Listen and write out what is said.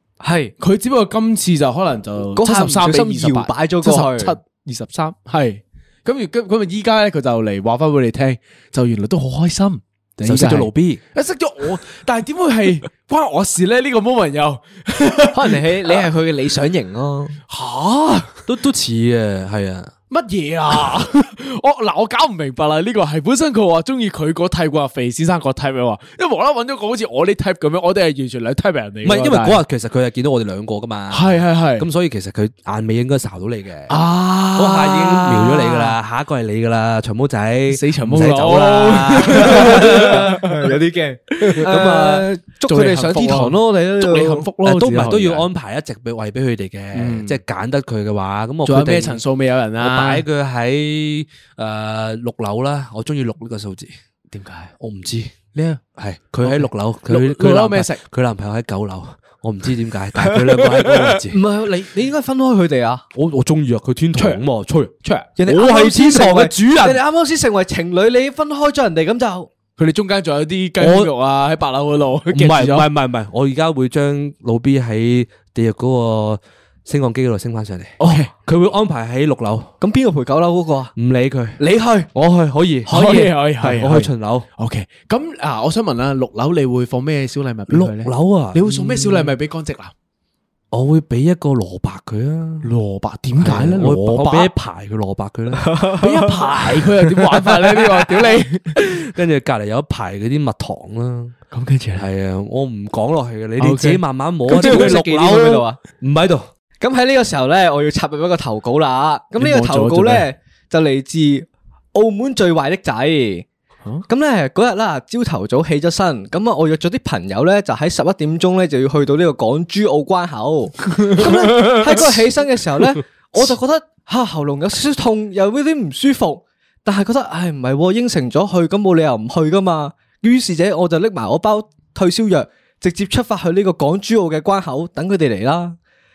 係佢只不過今次就可能就嗰七下唔十三小比心二十八搖擺咗過去七二十三係。咁而咁咁啊，依家咧佢就嚟話翻俾你聽，就原來都好開心，就識咗老 B，啊，識咗我，但係點會係關我事咧？呢個 moment 又可 能你係你係佢嘅理想型咯。吓。都都似嘅，係啊。乜嘢啊？ 我嗱，我搞唔明白啦。呢、個係本身佢話中意佢嗰 type 話肥先生嗰 type 嘅話，因為無啦啦揾咗個好似我呢 type 咁樣，我哋係完全兩 type 人嚟㗎。唔係，因為但係嗰日其實佢係見到我哋兩個噶嘛，係係係咁所以其實佢眼尾應該睄到你嘅，啊，嗰下已經瞄咗你噶。啦，下一個係你噶啦，長毛仔，死長唔毛使佬走啦，有啲驚。咁啊啊，祝佢哋上天堂咯，我哋都祝你幸福咯誒都唔只係可以都要安排一直俾位俾佢哋嘅，即係揀得佢嘅話，咁我仲有決咩定層數未有人我啊？擺佢喺誒六樓啦，我中意六呢個數字，點解？我唔知。呢係佢喺六樓，六佢佢六樓男朋咩食佢男朋友喺九樓，我唔知點解，但係佢兩個喺嗰個位置唔。 係你，你應該分開佢哋啊！我我中意啊，佢天堂嘛，吹出嚟，人哋我係啱啱天先堂嘅成為主人人哋啱啱先成為情侶，你分開咗人哋咁就佢哋中間仲有啲雞肉啊，喺八樓嗰度唔係夾唔住係咗。唔係唔係，我而家會將老 B 喺地獄嗰個升降機嗰度升翻上嚟。 O K，佢會安排喺六樓，唔咁邊個陪九樓嗰個啊？理佢，你去我去可以可以可以可以係我去巡樓。 O K，咁啊，我想問啦，六樓你會放咩小禮物俾六佢咧？樓啊你，會送咩小禮物俾江直啊男？我會俾一個蘿蔔佢啊。蘿蔔點解咧？我蘿我俾一蔔排佢蘿蔔佢啦， 俾一排佢啊又點玩法咧？呢 個屌你！跟住隔離有一排嗰啲蜜糖啦。咁跟住咧係啊，我唔講落去嘅，你哋啊 OK 自己慢慢摸。咁即係佢食幾點去邊度啊？唔喺度，咁喺呢個時候咧，我要插入一個投稿啦。咁呢個投稿咧就嚟自澳門最壞的仔。咁咧嗰日啦，朝頭早起咗身，咁啊我約咗啲朋友咧，就喺十一點鐘咧就要去到呢個港珠澳關口。咁咧喺嗰日起身嘅時候咧，我就覺得吓喉嚨有少少痛，有啲唔舒服，但係覺得唉唔係喎，應承咗去，咁冇理由唔去噶嘛。於是者我就拎埋我包退燒藥，直接出發去呢個港珠澳嘅關口等佢哋嚟啦。